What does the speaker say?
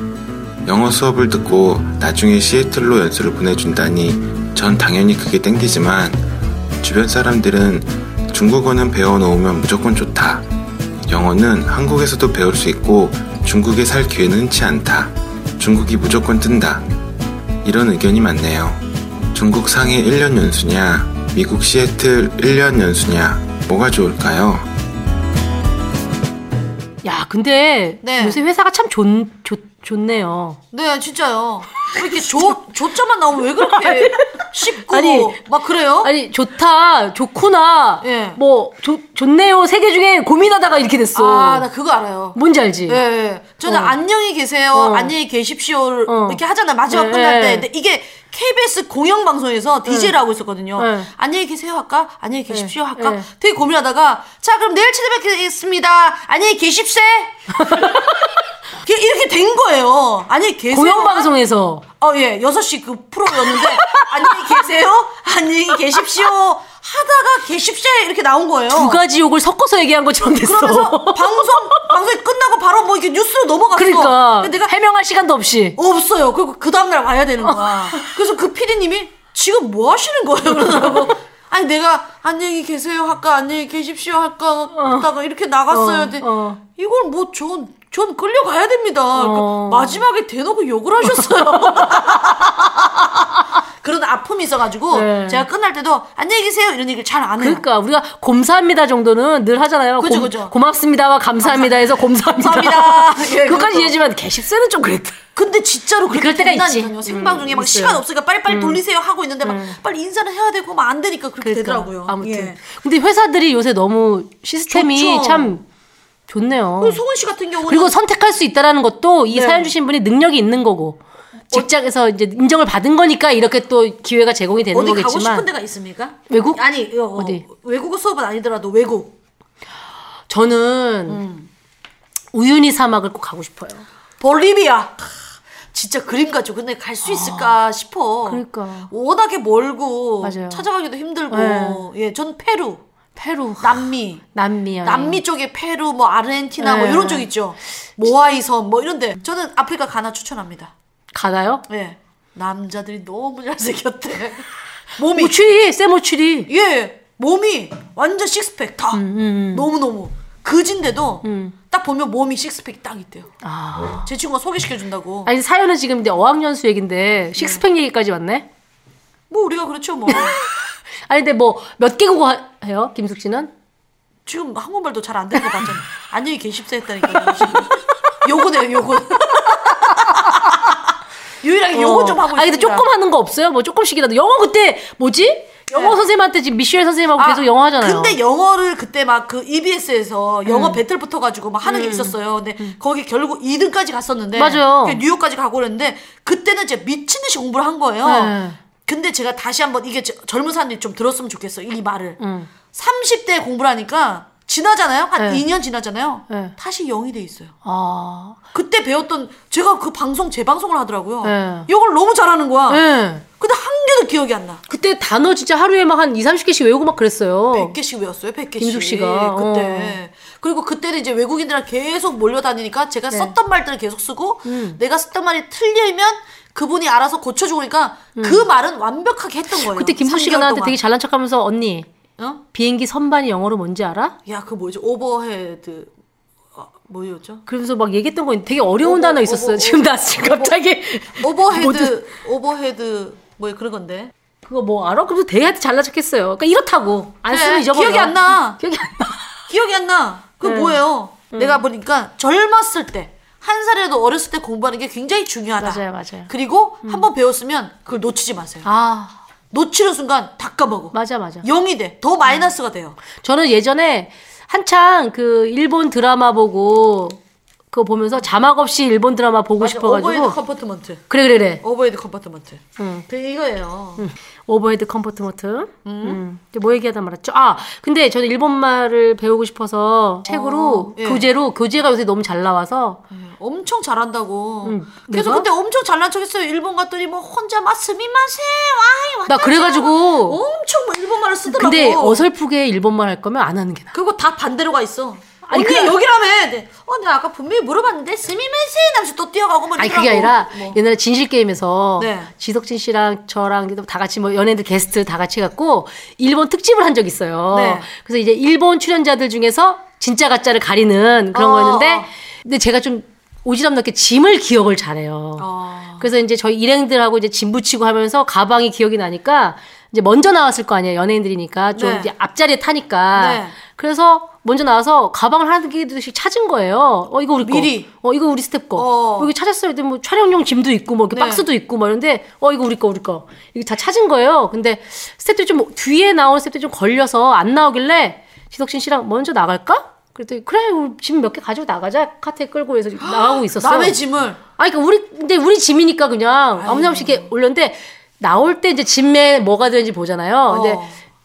영어 수업을 듣고 나중에 시애틀로 연수를 보내준다니 전 당연히 그게 땡기지만 주변 사람들은 중국어는 배워놓으면 무조건 좋다. 영어는 한국에서도 배울 수 있고 중국에 살 기회는 흔치 않다. 중국이 무조건 뜬다. 이런 의견이 많네요. 중국 상해 1년 연수냐, 미국 시애틀 1년 연수냐, 뭐가 좋을까요? 야, 근데 네. 요새 회사가 참 좋, 좋, 좋네요. 네, 진짜요. 왜 이렇게 조 조점만 나오면 왜 그렇게 쉽고 아니. 막 그래요? 아니, 좋다, 좋구나, 어? 예. 뭐, 좋, 좋네요. 세 개 중에 고민하다가 이렇게 됐어. 아, 나 그거 알아요. 뭔지 알지? 예, 예. 저는 어. 안녕히 계세요, 어. 안녕히 계십시오 어. 이렇게 하잖아요. 마지막 예, 끝날 때. 예. 근데 이게 KBS 공영 방송에서 네. DJ를 하고 있었거든요. 예. 안녕히 계세요 할까? 안녕히 계십시오 예, 할까? 예. 되게 고민하다가 자 그럼 내일 찾아뵙겠습니다. 안녕히 계십세. 이렇게 된 거예요. 안녕히 계세요. 공영방송에서. 어, 예, 6시 그 프로였는데, 안녕히 계세요? 안녕히 계십시오? 하다가 계십시오? 이렇게 나온 거예요. 두 가지 욕을 섞어서 얘기한 것처럼 됐어. 그러면서 방송, 방송이 끝나고 바로 뭐 이렇게 뉴스로 넘어갔어. 그러니까 근데 내가 해명할 시간도 없이 없어요. 그리고 그 다음날 와야 되는 거야. 어. 그래서 그 피디님이 지금 뭐 하시는 거예요? 그러더라고. 아니, 내가 안녕히 계세요 할까, 안녕히 계십시오 할까, 하다가 이렇게 나갔어요. 어, 근데 어. 이걸 뭐 전, 전 끌려가야 됩니다. 그러니까 어. 마지막에 대놓고 욕을 하셨어요. 그런 아픔이 있어가지고 네. 제가 끝날 때도 안녕히 계세요 이런 얘기를 잘 안 해요. 그러니까 우리가 곰사합니다 정도는 늘 하잖아요. 그죠, 곰- 그죠. 고맙습니다와 감사합니다 해서 곰사합니다. 감사합니다. 예, 그것까지 그것도. 이해하지만 개십세는 좀 그랬다. 근데 진짜로 그렇게 그럴 때가 된다니까요. 있지. 생방 중에 막 음, 시간 있어요. 없으니까 빨리빨리 돌리세요 하고 있는데 막 빨리 인사를 해야 되고 막 안 되니까 그렇게 되더라고요. 그러니까 아무튼 예. 근데 회사들이 요새 너무 시스템이 좋죠. 참 좋네요. 그리고 송은 씨 같은 경우는 어. 그리고 선택할 수 있다라는 것도 이 네. 어, 사연 주신 분이 능력이 있는 거고 직장에서 이제 인정을 받은 거니까 이렇게 또 기회가 제공이 되는 어디 가고 거겠지만 싶은 데가 있습니까? 외국? 아니 어, 어, 어디? 외국어 수업은 아니더라도 외국 저는 음. 우유니 사막을 꼭 가고 싶어요. 볼리비아 크, 진짜 그림 같죠. 근데 갈 수 있을까 싶어. 아, 그러니까. 워낙에 멀고 맞아요. 찾아가기도 힘들고 네. 예, 전 페루, 페루, 남미. 남미야. 남미 쪽에 페루, 뭐 아르헨티나, 뭐 네. 이런 쪽 있죠. 모아이 섬, 뭐 이런데 저는 아프리카 가나 추천합니다. 가나요? 예. 남자들이 너무 잘생겼대. 몸이 오추리, 쌤 오추리. 예 몸이 완전 식스팩 다 음, 너무 너무 그진데도 딱 보면 몸이 식스팩 딱 있대요. 아. 제 친구가 소개시켜 준다고. 아니 사연은 지금 이제 어학연수 얘긴데 식스팩 얘기까지 왔네. 뭐 우리가 그렇죠 뭐. 아니 근데 뭐 몇 개국어 하- 해요? 김숙 씨는? 지금 한국말도 잘 안 되는 거 봤잖아. 안녕히 계십사 했다니까. 지금. 요거네요 요거. 유일하게 요거 좀 하고 있습니다. 아 근데 조금 하는 거 없어요? 뭐 조금씩이라도 영어 그때 뭐지? 영어 네. 선생님한테 지금 미셸 선생님하고 아, 계속 영어 하잖아요. 음. 근데 영어를 그때 막 그 EBS에서 영어 배틀 붙어가지고 막 하는 게 있었어요. 근데 거기 결국 2등까지 갔었는데. 맞아요. 그냥 뉴욕까지 가고 그랬는데 그때는 진짜 미친 듯이 공부를 한 거예요. 네. 근데 제가 다시 한번 이게 저- 젊은 사람들이 좀 들었으면 좋겠어. 이 말을. 30대에 공부를 하니까 지나잖아요. 한 음. 네. 2년 지나잖아요. 네. 다시 0이 돼 있어요. 아, 그때 배웠던 제가 그 방송 재방송을 하더라고요. 네. 이걸 너무 잘하는 거야. 예. 근데 한 개도 기억이 안 나. 그때 단어 진짜 하루에 막 한 2, 30개씩 외우고 막 그랬어요. 100개씩 외웠어요, 100개씩. 김숙 씨가, 어. 그때. 그리고 그때는 이제 외국인들이랑 계속 몰려다니니까 제가 네. 썼던 말들을 계속 쓰고 음. 내가 썼던 말이 틀리면 그분이 알아서 고쳐주니까 그 말은 완벽하게 했던 거예요. 음. 그때 김숙 씨가 3개월 나한테 동안. 되게 잘난 척하면서 언니 어? 비행기 선반이 영어로 뭔지 알아? 야, 그 뭐지? 오버헤드. 어, 뭐였죠? 그러면서 막 얘기했던 거 되게 어려운 단어 있었어요. 지금 나 지금 갑자기 오버헤드 뭐든- 오버헤드 뭐 그런 건데. 그거 뭐 알아? 그러면서 대한테 잘난 척했어요. 그러니까 이렇다고 안 쓰면 그래, 잊어버려. 네, 음. 기억이 안 나. 기억이 안 나. 기억이 안 나. 그거 뭐예요? 내가 보니까 젊었을 때, 한 살이라도 어렸을 때 공부하는 게 굉장히 중요하다. 맞아요, 맞아요. 그리고 한번 배웠으면 그걸 놓치지 마세요. 아 놓치는 순간 다 까먹어. 맞아 맞아. 0이 돼. 음. 더 마이너스가 돼요. 저는 예전에 한창 그 일본 드라마 보고 그거 보면서 자막 없이 일본 드라마 보고 싶어가지고 오버헤드 컴포트먼트. 그래 그래 그래 오버헤드 컴포트먼트. 응. 그 이거예요. 음. 오버헤드 컴포트먼트. 음. 근데 뭐 얘기하다 말았죠? 아 근데 저는 일본 말을 배우고 싶어서 책으로 예. 교재로 교재가 요새 너무 잘 나와서 엄청 잘한다고. 음. 내가? 계속 근데 엄청 잘난 척했어요. 일본 갔더니 뭐 혼자 막 스미마세 와이 나 그래가지고 엄청 뭐 일본말을 쓰더라고. 근데 어설프게 일본말 할 거면 안 하는 게 나. 그거 다 반대로 가 있어. 아니, 아니 그게- 그게 여기라며. 네. 어, 내가 아까 분명히 물어봤는데 스미마세 남씨 또 뛰어가고 막. 아니 그게 이러더라고. 아니라 예. 뭐. 옛날에 진실 게임에서 네. 지석진 씨랑 저랑 다 같이 뭐 연예인들 게스트 다 같이 해갖고 일본 특집을 한 적 있어요. 네. 그래서 이제 일본 출연자들 중에서 진짜 가짜를 가리는 그런 어, 거였는데 어. 근데 제가 좀 오지랖 넓게 짐을 기억을 잘해요. 어. 그래서 이제 저희 일행들하고 이제 짐 붙이고 하면서 가방이 기억이 나니까 이제 먼저 나왔을 거 아니에요 연예인들이니까 좀 네. 이제 앞자리에 타니까 네. 그래서 먼저 나와서 가방을 한 개씩 찾은 거예요. 어 이거 우리 미리. 거. 어 이거 우리 스텝 거. 어. 어, 이거 찾았어요. 근데 뭐 촬영용 짐도 있고 뭐 이렇게 네. 박스도 있고 막 이런데 어 이거 우리 거 우리 거 이거 다 찾은 거예요. 근데 스텝들 좀 뒤에 나오는 스텝들 좀 걸려서 안 나오길래 지석진 씨랑 먼저 나갈까? 그랬더니 그래 짐 몇 개 가지고 나가자 카트에 끌고 해서 나가고 있었어요. 남의 짐을 아니 그러니까 우리 근데 우리 짐이니까 그냥 아무나 없이 이렇게 올렸는데 나올 때 이제 짐에 뭐가 되는지 보잖아요. 근데 어.